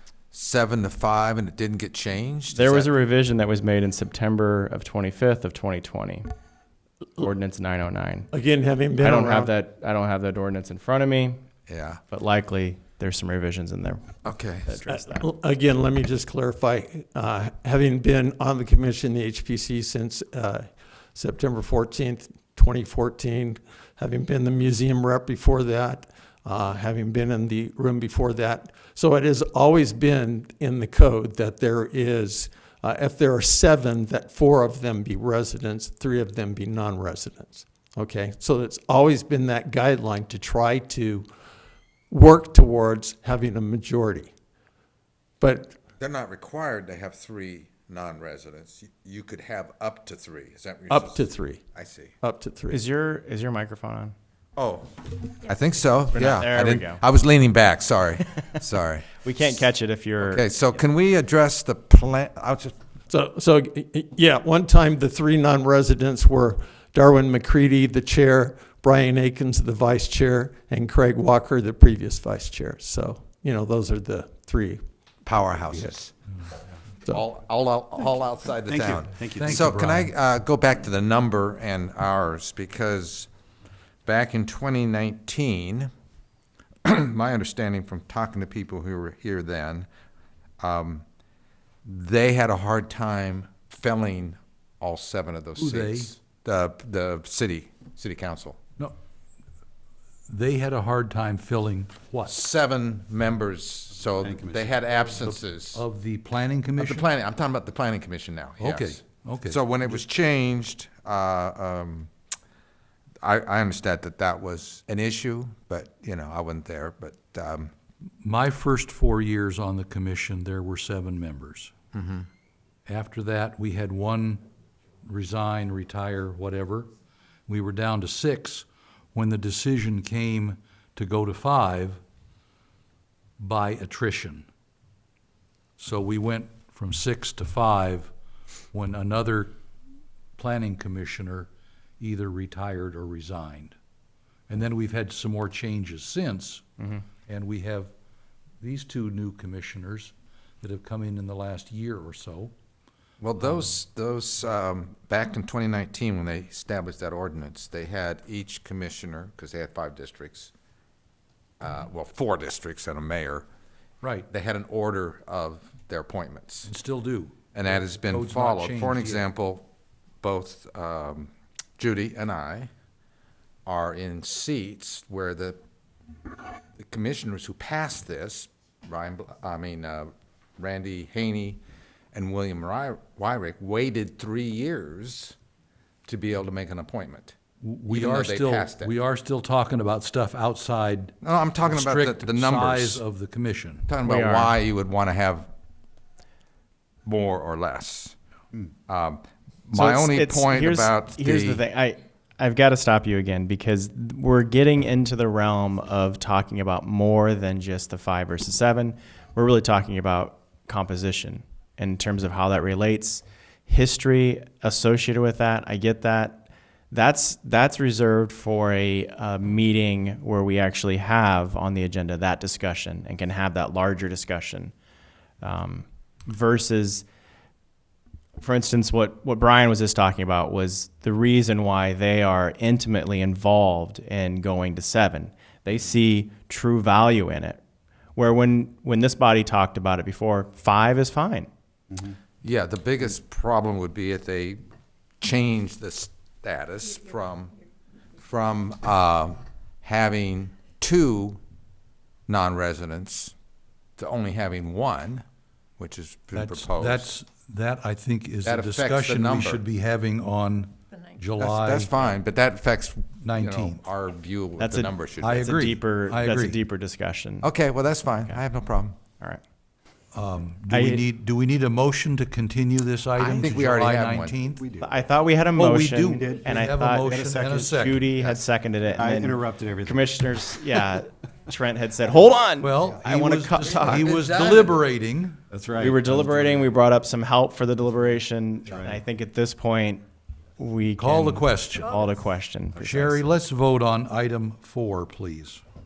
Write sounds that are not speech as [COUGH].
seven to five and it didn't get changed? There Is was a that- revision that was made in September of 25th of 2020, ordinance 909. Again, having been I don't around. have that. I don't have that ordinance in front of me, Yeah, but likely there's some revisions in there okay. that address that. Uh, Again, let me just clarify, uh, having been on the commission, the HPC since, uh, September fourteenth, twenty fourteen, having been the museum rep before that, uh, having been in the room before that. So it has always been in the code that there is, uh, if there are seven, that four of them be residents, three of them be non-residents. Okay, so it's always been that guideline to try to work towards having a majority. But They're not required to have three non-residents. You- You could have up to three. Is that what you're Up to supposed three, I see. up to three. Is your is your microphone on? Oh, I think so, We're not- yeah. I there we didn't- go. I was leaning back, sorry, [LAUGHS] sorry. We can't catch it if you're. Okay, so can we address the plan, I was just, So, so, yeah, one time the three non-residents were Darwin McCready, the chair, Brian Akins, the vice chair, and Craig Walker, the previous vice chair. So, you know, those are the three. powerhouses. So- All, all, out- all outside the Thank you. town. Thank you. Thank So you, can I, uh, go back to the number and hours, because back in twenty nineteen, [CLEARS THROAT] my understanding from talking to people who were here then, um, they had a hard time filling all seven of those Who they? seats. The, the city, city council. No, they had a hard time filling what? seven members, so Planning they had absences. Of Of the planning the commission? planning, I'm talking about the planning commission now, Okay, yes. okay. So when it was changed, uh, um, I, I understand that that was an issue, but, you know, I wasn't there, but, um, My first four years on the commission, there were seven members. After that, we had one resign, retire, whatever. We were down to six when the decision came to go to five by attrition. So we went from six to five when another planning commissioner either retired or resigned. And then we've had some more changes since. Mm-hmm. And we have these two new commissioners that have come in in the last year or so. well, those, those, um, back in twenty nineteen, when they established that ordinance, they had each commissioner, because they had five districts, uh, well, four districts and a mayor, Right, they had an order of their appointments. and still do. and that has been Code's not followed. For an changed yet. example, both um, Judy and I are in seats where the the commissioners who passed this, Ryan, Bl- I mean, uh, Randy Haney and William Ry- Wyrick waited three years to be able to make an appointment. We even though are they still, passed it. we are still talking about stuff outside. No, I'm talking about the- strict the numbers. Size of the commission. talking We about are. why you would want to have more or less. Hmm. Um, So My it's- only it's- point here's, about here's the, thing. I I've got to stop you again because we're getting into the realm of talking about more than just the five versus seven. We're really talking about composition in terms of how that relates, history associated with that. I get that. That's that's reserved for a, a meeting where we actually have on the agenda that discussion and can have that larger discussion um, versus for instance, what, what Brian was just talking about was the reason why they are intimately involved in going to seven. They see true value in it. Where when, when this body talked about it before, five is fine. Yeah, the biggest problem would be if they change the status from, from, uh, having two non-residents to only having one, which is been That's, proposed. that's, that I think is That a affects the discussion we number. should be having on That's, July. that's fine, but that affects, you know, 19th. our view of what That's the a- number should I be. It's agree. a deeper, I that's a agree. Oh. deeper discussion. Okay, well, that's fine. I have no problem. All right. Do we I- need, do we need a motion to continue this item to think we already July have one. nineteenth? We do. I thought we had a Oh, we motion. do. We did. And We I have a thought motion and a second. Judy had seconded it. and I then interrupted everything. Commissioners, yeah, Trent had said, hold on. Well, I he want to was- cut He talk. was deliberating. That's right. We were deliberating. We brought up some help for the deliberation. And I think at this point, we Call the can Oh. question. Call the question. Sherry, let's vote on item four, please.